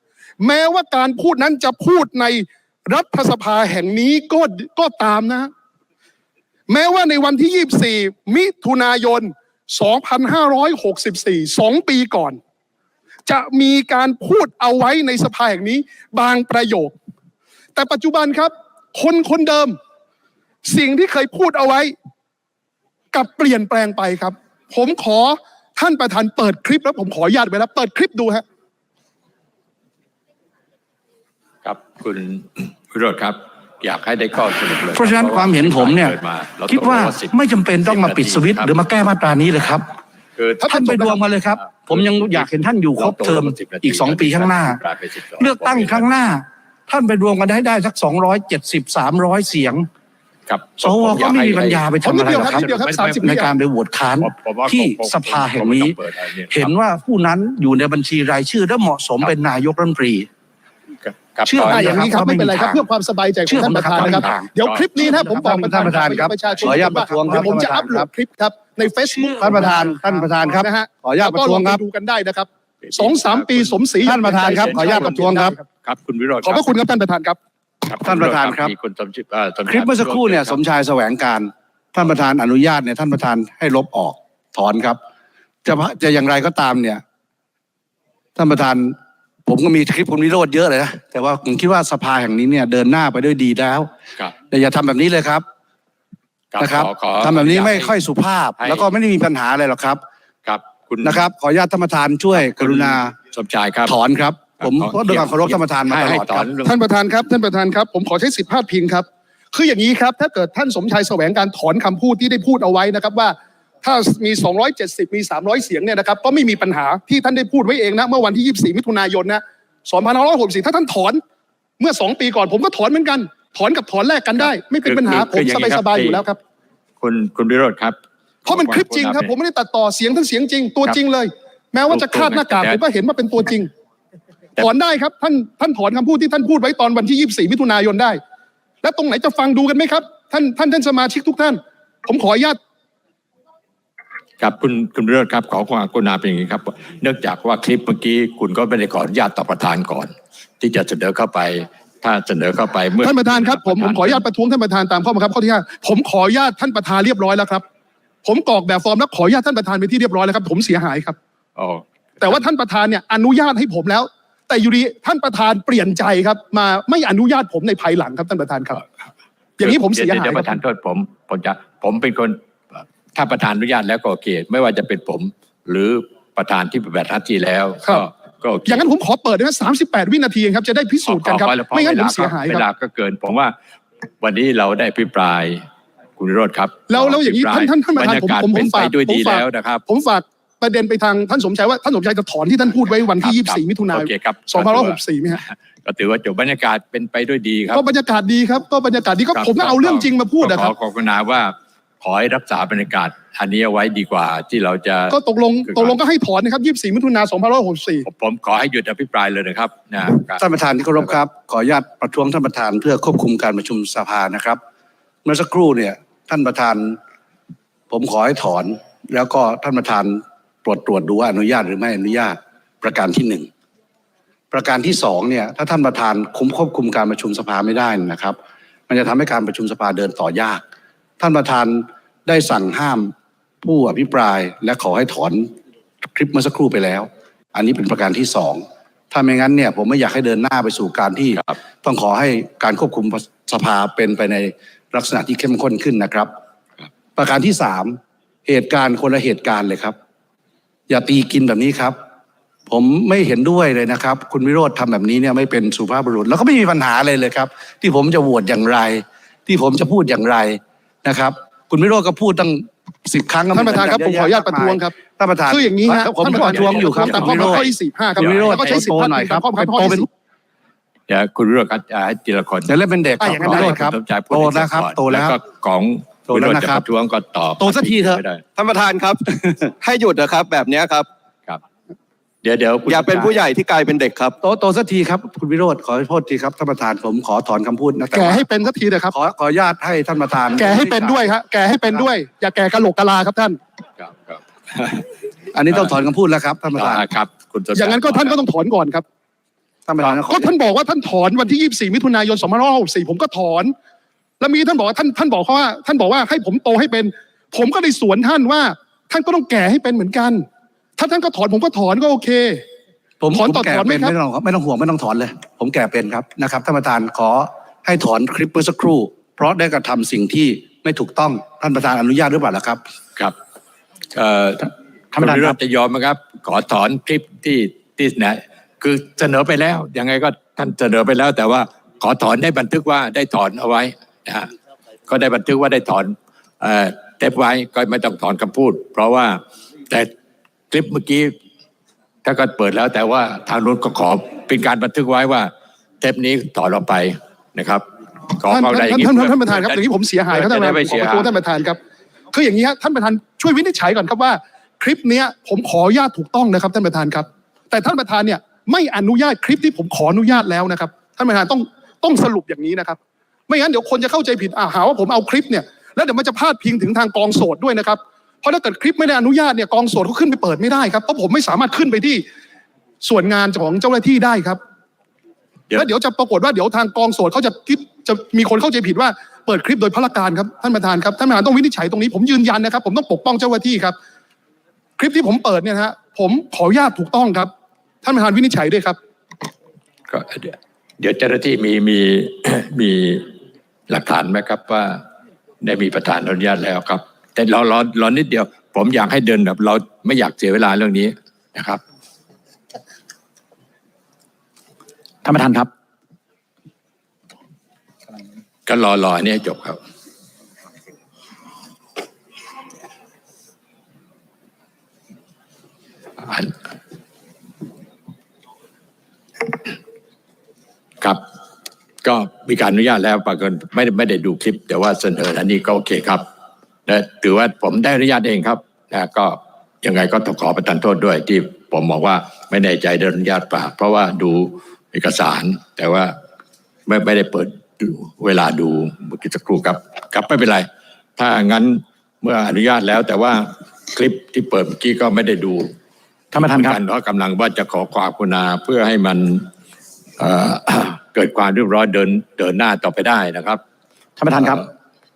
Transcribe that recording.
แม้ว่าการพูดนั้นจะพูดในรัฐสภาแห่งนี้ก็ก็ตามนะ แม้ว่าในวันที่ 24 มิถุนายน 2564สองปีก่อน จะมีการพูดเอาไว้ในสภาแห่งนี้บางประโยค แต่ปัจจุบันครับ คนคนเดิม สิ่งที่เคยพูดเอาไว้ กลับเปลี่ยนแปลงไปครับ ผมขอท่านประธานเปิดคลิปแล้วผมขออนุญาตไว้แล้วเปิดคลิปดูฮะครับคุณวิโรธครับ อยากให้ได้ข้อสรุปเลยเพราะฉะนั้นความเห็นผมเนี่ยกิมเรคิดว่าตกลง10ไม่จำเป็นต้องมาปิดสวิตช์หรือมาแก้มาตรานี้เลยครับคือท่านไปรวมมาเลยครับ ผมยังอยากเห็นท่านอยู่ครบเทอมอีกสองปีข้างหน้า เลือกตั้งครั้งหน้า ท่านไปรวมกันให้ได้สักสองร้อยเจ็ดสิบสามร้อยเสียง ครับสวก็ไม่มีปัญญาไปทำอะไรหรอกครับเดี๋ยวครับไม่สามสิบในการไปโหวตค้านผมผมว่าที่ผมผมสภาแห่งนี้ผมไม่ต้องปิดอะไรยครับเห็นว่าผู้นั้นอยู่ในบัญชีรายชื่อ และเหมาะสมเป็นนายกรัฐมนตรีครับเชื่ออะได้อย่างนี้ครับไม่ไม่มีเป็นไรครับทางเพื่อความสบายใจของท่านประธานนะครับเชื่อผมนะครับเดี๋ยวคลิปนี้นะผมบอกท่านประธานครับประชาชนขออนุญาตประท้วงครับเดี๋ยวผมจะอัพโหลดคลิปครับใน Facebook ท่านประธานท่านประธานครับนะฮะขออนุญาตประท้วงครับแล้วก็ลอไปดูกันได้นะครับสองสามปีสมศรีท่านประธานครับขออนุญาตประท้วงครับครับคุณวิโรธขอบพระคุณครับท่านประธานครับครับ ท่านประธานครับมีคุณสมจิตอ่าสมชายคลิปเมื่อสักครู่เนี่ยสมชายแสวงการท่านประธานอนุญาตเนี่ยท่านประธานให้ลบออกถอนครับ จะจะอย่างไรก็ตามเนี่ย ท่านประธาน ผมก็มีคลิปคุณวิโรธเยอะเลยนะแต่ว่าผมคิดว่าสภาแห่งนี้เนี่ย เดินหน้าไปด้วยดีแล้วครับแต่อย่าทำแบบนี้เลยครับนะครับขอขอทำแบบนี้ไม่ค่อยสุภาพให้แล้วก็ไม่ได้มีปัญหาอะไรหรอกครับ ครับ คุณนะครับ ขออนุญาตท่านประธานช่วย กรุณาสมชายครับถอนครับ ผมขอก็ด้วยความเคารพท่านประธานมาตให้ลให้อดถคอรันบเรื่องท่านประธานครับท่านประธานครับ ผมขอใช้สิทธิพาดพิงครับ คืออย่างนี้ครับ ถ้าเกิดท่านสมชายแสวงการถอนคำพูดที่ได้พูดเอาไว้นะครับว่า ถ้ามี 270 มี 300 เสียงเนี่ยนะครับก็ไม่มีปัญหาที่ท่านได้พูดไว้เองนะเมื่อวันที่ 24 มิถุนายนนะ2564ถ้าท่านถอนเมื่อ 2 ปีก่อนผมก็ถอนเหมือนกัน ถอนกับถอนแลกกันได้ ไม่เป็นปัญหาผมสบายๆอยู่แล้วครับคุณคุณวิโรธครับเพราะมันคลิปจริงครับ ผมไม่ได้ตัดต่อเสียงท่านเสียงจริงตัวจริงเลย แม้ว่าจะคาดหน้ากากผมก็เห็นว่าเป็นตัวจริง ถอนได้ครับท่านท่านถอนคำพูดที่ท่านพูดไว้ตอนวันที่24มิถุนายนได้ และตรงไหนจะฟังดูกันไหมครับ ท่านท่านท่านสมาชิกทุกท่าน ผมขออนุญาตครับคุณคุณวิโรธครับขอความกรุณาเป็นอย่างนี้ครับ เนื่องจากว่าคลิปเมื่อกี้คุณก็ไม่ได้ขออนุญาตต่อประธานก่อน ที่จะเสนอเข้าไป ถ้าเสนอเข้าไปเมื่อท่านประธานครับผมผมขออนุญาตประท้วงท่านประธานตามข้อบังคับข้อที่ห้าผมขออนุญาตท่านประธานเรียบร้อยแล้วครับ ผมกรอกแบบฟอร์มแล้วขออนุญาตท่านประธานไปนที่เรียบร้อยแล้วครับ ผมเสียหายครับอ๋อแต่ว่าท่านประธานเนี่ยอนุญาตให้ผมแล้ว แต่อยู่ดีท่านประธานเปลี่ยนใจครับ มาไม่อนุญาตผมในภายหลังครับท่านประธานครับ อย่างนี้ผมเสียหายดี๋วดี๋วคปรับระธานโทษผมผมจะผมเป็นคนถ้าประธานอนุญาตแล้วก็โอเค ไม่ว่าจะเป็นผม หรือประธานที่ปฏิบัติหน้าที่แล้วครัก็บก็โอเคอย่างนั้นผมขอเปิดได้ไหมสามสิบแปดวินาทีเองครับจะได้พิสูจน์กันครับขอขอไม่งั้นผมวลเสียหายเวคลารับก็เกิน ผมว่าวันนี้เราได้พิปรายคุณวิโรธครับ แล้วแล้วอย่างนี้พิปรท่านท่านท่านประธานบรรยากาศผมผมเป็นไปฝากด้วยผมดีฝากแล้วนะครับ ผมฝาก ประเด็นไปทางท่านสมชายว่าท่านสมชายจะถอนที่ท่านพูดไว้วันที่ครับ24 มิถุนายโอนเคครับ2564ไหมฮะก็ถือว่าจบบรรยากาศเป็นไปด้วยดีครับก็บรรยากาศดีครับก็บรรยากาศดีก็ครับผมก็เอาเรื่องจริงมาพูดนะครับขอขอกรุณาว่าขอให้รักษาบรรยากาศอันนี้เอาไว้ดีกว่าที่เราจะก็ตกลงคือตกลงก็ให้ถอนนะครับ 24 มิถุนายน 2564 ผมผมขอให้หยุดอภิปรายเลยนะครับนะครับท่านประธานที่เคารพครับ ขออนุญาตประท้วงท่านประธานเพื่อควบคุมการประชุมสภานะครับ เมื่อสักครู่เนี่ยท่านประธาน ผมขอให้ถอน แล้วก็ท่านประธาน ตรวจตรวจดูว่าอนุญาตหรือไม่อนุญาตประการที่หนึ่งประการที่สองเนี่ยถ้าท่านประธานคุมควบคุมการประชุมสภาไม่ได้นะครับ มันจะทำให้การประชุมสภาเดินต่อยาก ท่านประธานได้สั่งห้ามผู้อภิปรายและขอให้ถอนคลิปเมื่อสักครู่ไปแล้ว อันนี้เป็นประการที่สองถ้าไม่งั้นเนี่ยผมไม่อยากให้เดินหน้าไปสู่การที่ครับต้องขอให้การควบคุมสภาเป็นไปในลักษณะที่เข้มข้นขึ้นนะครับ ประการที่สามเหตุการณ์คนละเหตุการณ์เลยครับ อย่าตีกินแบบนี้ครับ ผมไม่เห็นด้วยเลยนะครับ คุณวิโรธทำแบบนี้เนี่ยไม่เป็นสุภาพบุรุษ แล้วก็ไม่มีปัญหาเลยเลยครับ ที่ผมจะโหวตอย่างไร ที่ผมจะพูดอย่างไรนะครับ คุณวิโรธก็พูดตั้งสิบครั้งก็ท่านประธานครับผมขออนุญาตเยประท้วงครับท่านประธานคืออย่างนี้ฮะผมท่านปประธานระท้วงอยู่ครับตามข้อคุณบังวิคับโรข้อจน์ที่สี่ห้าครับคุณวิโรจน์แล้วก็ใช้สิทธิโตพาดหน่อยพิงครัตาบมข้อบังคับข้อโตเป็นที่เดี๋ยวคุณวิโรจน์ครับอ่าให้ทีละคนอย่าเล่นเป็นเด็กคอะรับอย่างนั้นคุณได้วิโรจน์ครับณสมชายพูดโตให้แล้วครับก่อนโตแล้วก็ของ โตแล้ววิโรจนะจะครัปบระท้วงก็ตอบโตสักทีเถอะ ไม่ได้ท่านประธานครับ ให้หยุดนะครับ แบบเนี้ยครับ ครับดี๋ยวเดี๋ยวคุณอย่าเป็นผู้ใหญ่ที่กลายเป็นเด็กครับ โตโตสักทีครับคุณวิโรธขอโทษทีครับท่านประธานผมขอถอนคำพูดนะแต่แก่ว่าให้เป็นสักทีเลยครับ ขอขออนุญาตให้ท่านประธานแก่ให้เป็นด้วยฮะแก่ให้เป็นด้วย อย่าแก่กะโหลกกะลาครับท่าน ครับครับอันนี้ต้องถอนคำพูดแล้วครับท่านประธานอ่าครับ คุณสมชอย่างนั้นก็ท่านก็ต้องถอนก่อนครับท่านประธานขอก็ท่านบอกว่าท่านถอนวันที่ 24 มิถุนายน 2564 ผมก็ถอน แล้วมีท่านบอกว่าท่านท่านบอกเขาว่าท่านบอกว่าให้ผมโตให้เป็น ผมก็เลยสวนท่านว่า ท่านก็ต้องแก่ให้เป็นเหมือนกัน ถ้าท่านก็ถอนผมก็ถอนก็โอเค ผมถอนผมต่อแก่ถอนไหมเป็นครับ ไม่ต้องไม่ต้องห่วงไม่ต้องถอนเลย ผมแก่เป็นครับนะครับท่านประธานขอให้ถอนคลิปเมื่อสักครู่ เพราะได้กระทำสิ่งที่ไม่ถูกต้องท่านประธานอนุญาตหรือเปล่าล่ะครับ ครับเอ่อท่านประธานคุณวิโรครัจบน์จะยอมไหมครับ ขอถอนคลิปที่ที่ไหนคือเสนอไปแล้วยังไงก็ท่านเสนอไปแล้ว แต่ว่าขอถอนได้บันทึกว่าได้ถอนเอาไว้ นะฮะก็ได้บันทึกว่าได้ถอนเอ่อเทปไว้ก็ไม่ต้องถอนคำพูด เพราะว่าแต่คลิปเมื่อกี้ถ้าก็เปิดแล้ว แต่ว่าทางนู้นก็ขอเป็นการบันทึกไว้ว่า เทปนี้ถอนออกไปนะครับขอท่านเข้าได้อย่ท่านงท่านท่านท่านประธานครับอย่างนี้ผมเสียหายครับท่านประธานจะได้ไม่ขอเสียประหายท้วงท่านประธานครับคืออย่างนี้ฮะท่านประธานช่วยวินิจฉัยก่อนครับว่า คลิปเนี้ยผมขออนุญาตถูกต้องนะครับท่านประธานครับ แต่ท่านประธานเนี่ยไม่อนุญาตคลิปที่ผมขออนุญาตแล้วนะครับ ท่านประธานต้องต้องสรุปอย่างนี้นะครับไม่ งั้นเดี๋ยวคนจะเข้าใจผิดอ่าหาว่าผมเอาคลิปเนี่ยแล้วเดี๋ยวมันจะพาดพิงถึงทางกองโสดด้วยนะครับเพราะถ้าเกิดคลิปไม่ได้อนุญาตเนี่ยกองโสดเขาขึ้นไปเปิดไม่ได้ครับเพราะผมไม่สามารถขึ้นไปที่ส่วนงานของเจ้าหน้าที่ได้ครับเดี๋ยวแล้วเดี๋ยวจะปรากฏว่าเดี๋ยวทางกองโสดเขาจะคิดจะมีคนเข้าใจผิดว่าเปิดคลิปโดยพลการครับท่านประธานครับท่านประธานต้องวินิจฉัยตรงนี้ผมยืนยันนะครับ ผมต้องปกป้องเจ้าหน้าที่ครับ คลิปที่ผมเปิดเนี่ยนะฮะผมขออนุญาตถูกต้องครับ ท่านประธานวินิจฉัยด้วยครับก็เดี๋ยวเดี๋ยวเจ้าหน้าที่มีมีมี หลักฐานไหมครับว่าได้มีประธานอนุญาตแล้วครับ แต่เรารอรอนิดเดียว ผมอยากให้เดินแบบ เราไม่อยากเสียเวลาเรื่องนี้นะครับท่านประธานครับก็รอรออันนี้ให้จบครับอันครับก็ มีการอนุญาตแล้วปรากฏไม่ได้ไม่ได้ดูคลิป แต่ว่าเสนออันนี้ก็โอเคครับและถือว่าผมได้อนุญาตเองครับนะก็ยังไงก็ต้องขอประทานโทษด้วยที่ผมบอกว่าไม่แน่ใจได้อนุญาตเปล่าเพราะว่าดูเอกสาร แต่ว่าไม่ไม่ได้เปิดดูเวลาดูเมื่อกี้สักครู่ครับครับไม่เป็นไร ถ้างั้นเมื่ออนุญาตแล้ว แต่ว่าคลิปที่เปิดเมื่อกี้ก็ไม่ได้ดูท่านประธานครับเหมือกัเพราะกำลังว่าจะขอความกรุณาเพื่อให้มัน เอ่อเกิดความเรียบร้อยเดินเดินหน้าต่อไปได้นะครับท่านประธานครับ